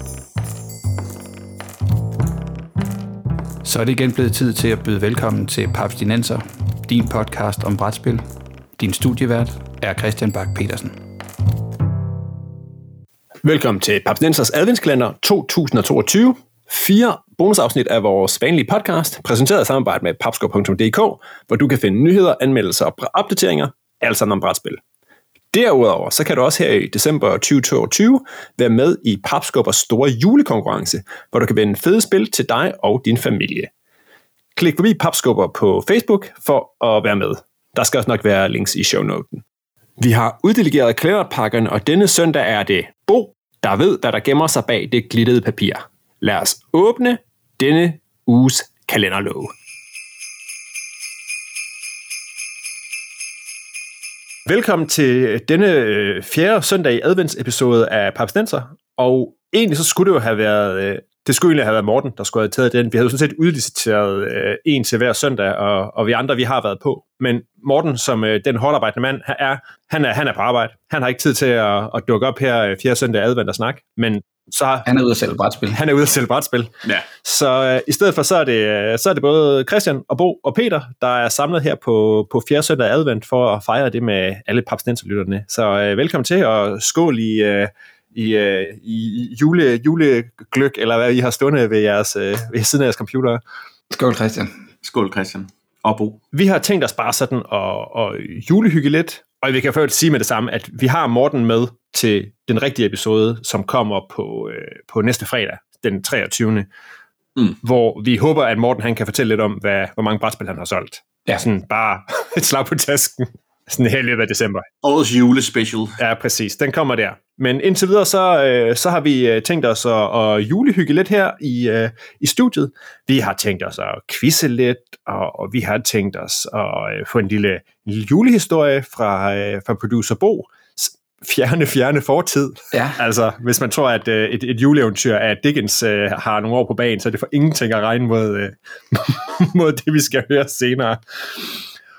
Så er det igen blevet tid til at byde velkommen til Paps Dinenser, din podcast om brætspil. Din studievært er Christian Bak petersen Velkommen til Papsnensers adventskalender 2022. Fire bonusafsnit af vores vanlige podcast, præsenteret i samarbejde med papsko.dk, hvor du kan finde nyheder, anmeldelser og opdateringer, alt sammen om brætspil. Derudover så kan du også her i december 2022 være med i Papskubbers store julekonkurrence, hvor du kan vinde fede spil til dig og din familie. Klik forbi Papskubber på Facebook for at være med. Der skal også nok være links i shownoten. Vi har uddelegeret klæderpakkerne, og denne søndag er det Bo, der ved, hvad der gemmer sig bag det glittede papir. Lad os åbne denne uges kalenderlåge. Velkommen til denne øh, fjerde søndag i adventsepisode af Papstenser. Og egentlig så skulle det jo have været, øh, det skulle egentlig have været Morten, der skulle have taget den. Vi havde jo sådan set udliciteret øh, en til hver søndag, og, og vi andre, vi har været på. Men Morten, som øh, den hårdarbejdende mand han er, han er, han er på arbejde. Han har ikke tid til at, at dukke op her øh, fjerde søndag i advent og snakke. Men så har, Han er ude at sælge brætspil. han er ude at sælge brætspil. Ja. Så øh, i stedet for, så er, det, øh, så er det både Christian og Bo og Peter, der er samlet her på, på 4. søndag i advent for at fejre det med alle papstenserlytterne. Så øh, velkommen til, og skål i, øh, i, øh, i jule, julegløk, eller hvad I har stående ved, jeres, øh, ved siden af jeres computer. Skål, Christian. Skål, Christian. Og Bo. Vi har tænkt os bare sådan at, at julehygge lidt, og vi kan først sige med det samme, at vi har Morten med til den rigtige episode, som kommer på, øh, på næste fredag, den 23. Mm. Hvor vi håber, at Morten han kan fortælle lidt om, hvad, hvor mange brætspil han har solgt. Ja. Sådan bare et slag på tasken. Sådan her i løbet af december. Årets julespecial. Ja, præcis. Den kommer der. Men indtil videre, så, øh, så har vi øh, tænkt os at, at julehygge lidt her i, øh, i studiet. Vi har tænkt os at quizze lidt, og, og vi har tænkt os at øh, få en lille, en lille julehistorie fra, øh, fra producer Bo. S- Fjerne, fjerne fortid. Ja, Altså, hvis man tror, at øh, et, et juleeventyr af Dickens øh, har nogle år på bagen, så er det for ingenting at regne mod, øh, mod det, vi skal høre senere.